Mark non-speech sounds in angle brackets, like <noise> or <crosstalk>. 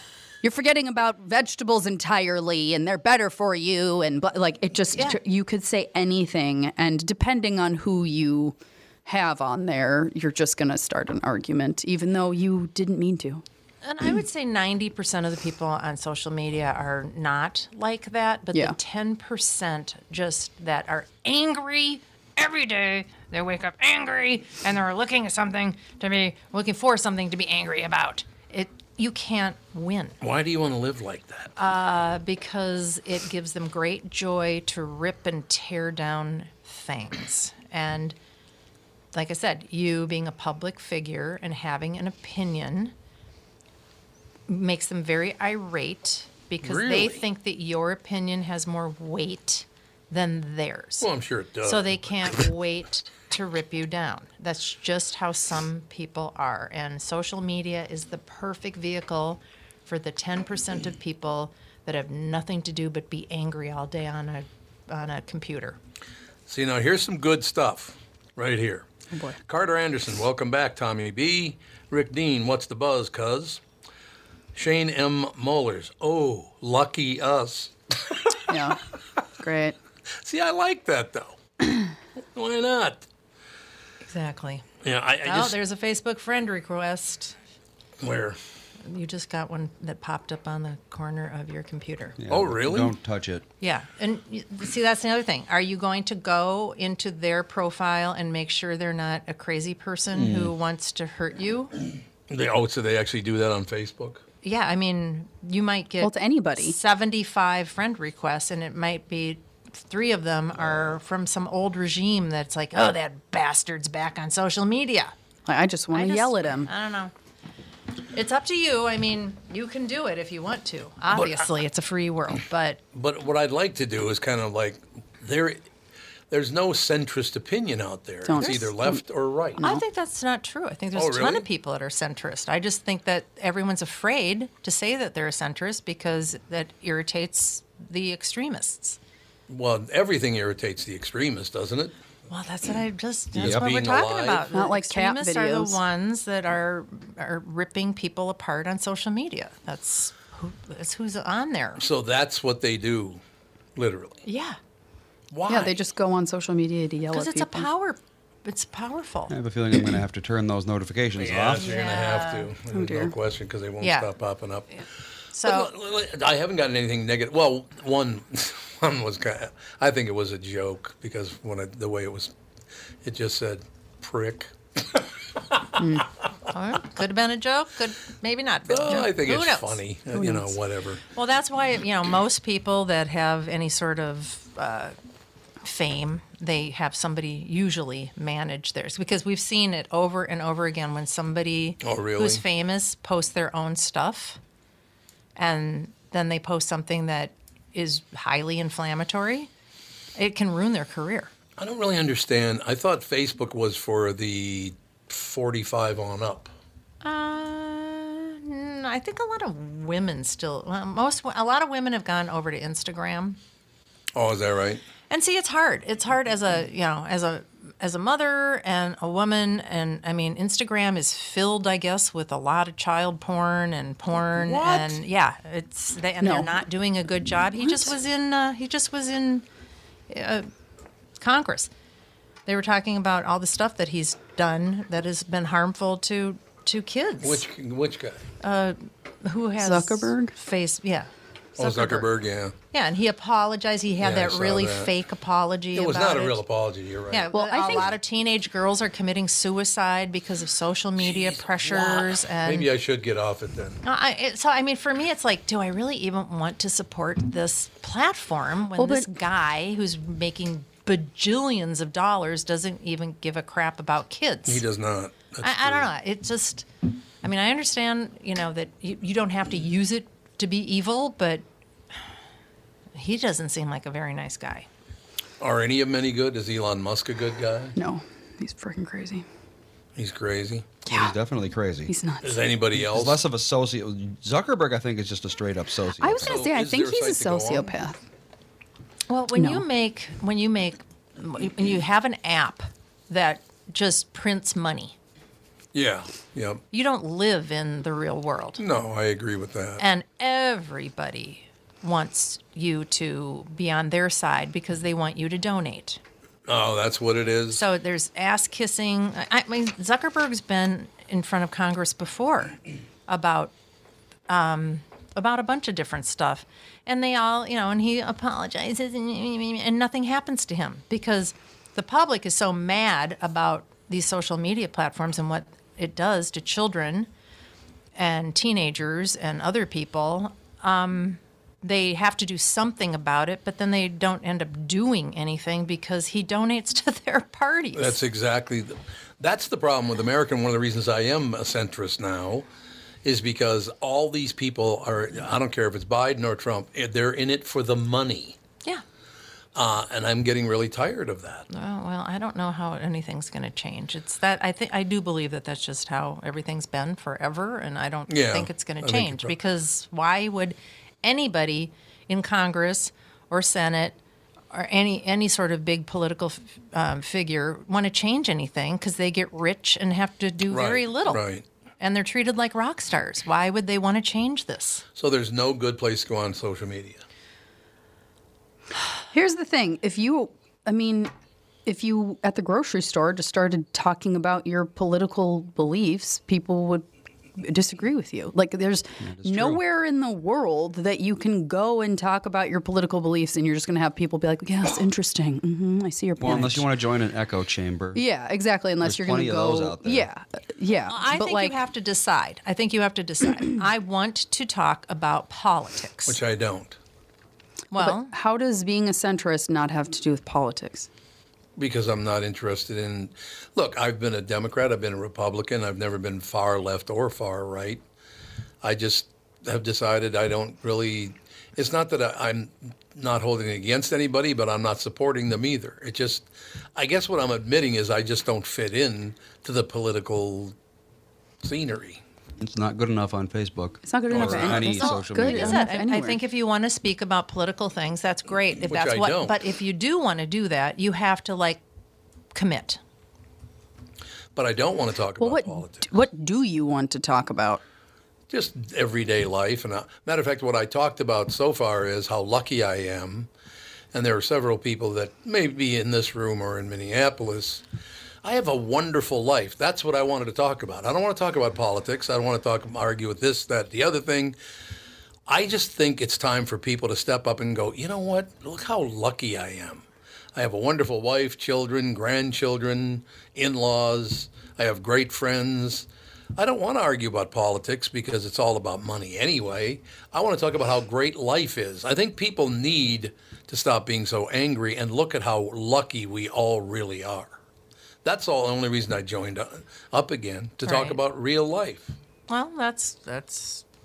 you're forgetting about vegetables entirely and they're better for you and but like it just you could say anything and depending on who you have on there, you're just going to start an argument even though you didn't mean to. And I would say 90% of the people on social media are not like that, but Yeah. the 10% just that are angry every day. They wake up angry and they're looking at something to be looking for something to be angry about. It you can't win Why do you want to live like that? uh, because it gives them great joy to rip and tear down things. And like I said, you being a public figure and having an opinion makes them very irate because Really? they think that your opinion has more weight than theirs. well, I'm sure it does. So <laughs> they can't wait to rip you down. That's just how some people are. And social media is the perfect vehicle for the 10% of people that have nothing to do but be angry all day on a on a computer. See, now here's some good stuff right here. Oh, Carter Anderson, welcome back, Tommy B. Rick Dean, what's the buzz, cuz? Shane M. Mullers, oh, lucky us. Yeah. Great. See, I like that <coughs> though. Why not? Exactly. Yeah, I, I Oh, just there's a Facebook friend request. where. You just got one that popped up on the corner of your computer. Yeah. Oh, really? Don't touch it. And you, see, that's the other thing. Are you going to go into their profile and make sure they're not a crazy person who Mm. wants to hurt you? They, oh, so they actually do that on Facebook? Yeah, I mean, you might get Well, to anybody. 75 friend requests, and it might be three of them are from some old regime that's like, oh, that bastard's back on social media. I I just want to just- yell at him. I don't know. It's up to you. I mean, you can do it if you want to. Obviously, it's a free world, but But what I'd like to do is kind of like there. There's no centrist opinion out there. Don't. It's either left or right. I think that's not true. I think there's Oh, a ton really? of people that are centrist. I just think that everyone's afraid to say that they're a centrist because that irritates the extremists. Well, everything irritates the extremists, doesn't it? Well, that's what I just. That's Yep. what we're Being talking alive. about. Not The like cat extremists are the videos. ones that are are ripping people apart on social media. That's who, that's who's on there. So that's what they do, literally. Yeah, Why? Yeah, they just go on social media to yell at because people. it's a power. It's powerful. I have a feeling I'm going to have to turn those notifications Yeah, off. you're gonna have to. There's dear. no question because they won't Oh, Yeah. stop popping up. So I haven't gotten anything negative. Well, one, <laughs> one was kind. Of, I think it was a joke because when it, the way it was, it just said "prick." all right, could have been a joke. Could maybe not. Been a Oh, joke. I think Who it's knows? funny. you know, whatever. Well, that's why you know most people that have any sort of uh, fame, they have somebody usually manage theirs because we've seen it over and over again when somebody Oh, really? who's famous posts their own stuff, and then they post something that is highly inflammatory. It can ruin their career. I don't really understand. I thought Facebook was for the 45 on up. Uh, n- I think a lot of women still. well, Most a lot of women have gone over to Instagram. Oh, is that right? And see, it's hard. It's hard as a you know as a as a mother and a woman, and I mean, Instagram is filled, I guess, with a lot of child porn and porn, and yeah, it's they, and No. they're not doing a good job. He just was in. Uh, he just was in uh, Congress. They were talking about all the stuff that he's done that has been harmful to to kids. Which which guy? who has Zuckerberg? face? Yeah, Oh, Zuckerberg, yeah. Yeah, and he apologized. He had Yeah, I that saw really that. fake apology. It was about not a it. real apology. You're right. Yeah, Well, well, I a think- lot of teenage girls are committing suicide because of social media pressures and Maybe I should get off it then. No, I, it, so I mean, for me, it's like, do I really even want to support this platform when Well, this but- guy who's making bajillions of dollars doesn't even give a crap about kids? He does not. That's I, I don't true. know. It just, I mean, I understand, you know, that you, you don't have to use it to be evil, but he doesn't seem like a very nice guy. Are any of them any good? Is Elon Musk a good guy? No, he's freaking crazy. He's crazy. He's definitely crazy. He's nuts. Is anybody else? He's less of a sociopath. Zuckerberg, I think, is just a straight up sociopath. I was gonna So say I is think there a he's a site to go on? sociopath. Well, when No. you make when you make when you have an app that just prints money, yeah. Yep. you don't live in the real world. No, I agree with that. and everybody wants you to be on their side because they want you to donate. oh, that's what it is. So there's ass kissing. I I mean, Zuckerberg's been in front of Congress before <clears throat> about um, about a bunch of different stuff, and they all, you know, and he apologizes, and, and nothing happens to him because the public is so mad about these social media platforms and what it does to children and teenagers and other people. Um, they have to do something about it, but then they don't end up doing anything because he donates <laughs> to their parties. That's exactly. The, that's the problem with America. And one of the reasons I am a centrist now is because all these people are. I don't care if it's Biden or Trump. eh, They're in it for the money, yeah. uh, and I'm getting really tired of that. Oh, well, I don't know how anything's going to change. It's that I think I do believe that that's just how everything's been forever, and I don't Yeah, think it's going I to think you're change prob- because why would anybody in Congress or Senate or any any sort of big political f- um, figure want to change anything because they get rich and have to do very Right, little, right. And they're treated like rock stars. Why would they want to change this? So there's no good place to go on social media. Here's the thing. If you, I mean, if you at the grocery store just started talking about your political beliefs, people would disagree with you. Like, there's nowhere in the world that you can go and talk about your political beliefs and you're just going to have people be like, yeah, that's interesting. hmm I see your point. well, unless you want to join an echo chamber. yeah, exactly. Unless you're There's going to plenty go. of those out there. Yeah, uh, yeah. I but think like, you have to decide. I think you have to decide. <clears throat> I want to talk about politics. Which I don't. well, but how does being a centrist not have to do with politics? because I'm not interested in. Look, I've been a Democrat, I've been a Republican, I've never been far left or far right. I just have decided I don't really. It's not that I, I'm not holding it against anybody, but I'm not supporting them either. It just, I guess what I'm admitting is I just don't fit in to the political scenery. It's not good enough on Facebook. It's not good enough Or for any- any it's not social good media. enough. Is that- enough I- I anywhere. think if you want to speak about political things, that's great. If Which that's I what, don't. but if you do want to do that, you have to like commit. But I don't want to talk Well, about what politics. what do you want to talk about? just everyday life. And uh matter of fact, what I talked about so far is how lucky I am. And there are several people that may be in this room or in Minneapolis. I have a wonderful life. That's what I wanted to talk about. I don't want to talk about politics. I don't want to talk argue with this, that, the other thing. I just think it's time for people to step up and go, you know what? Look how lucky I am. I have a wonderful wife, children, grandchildren, in laws. I have great friends. I don't want to argue about politics because it's all about money anyway. I want to talk about how great life is. I think people need to stop being so angry and look at how lucky we all really are. That's all the only reason I joined uh, up again to talk Right. about real life. Well, that's that's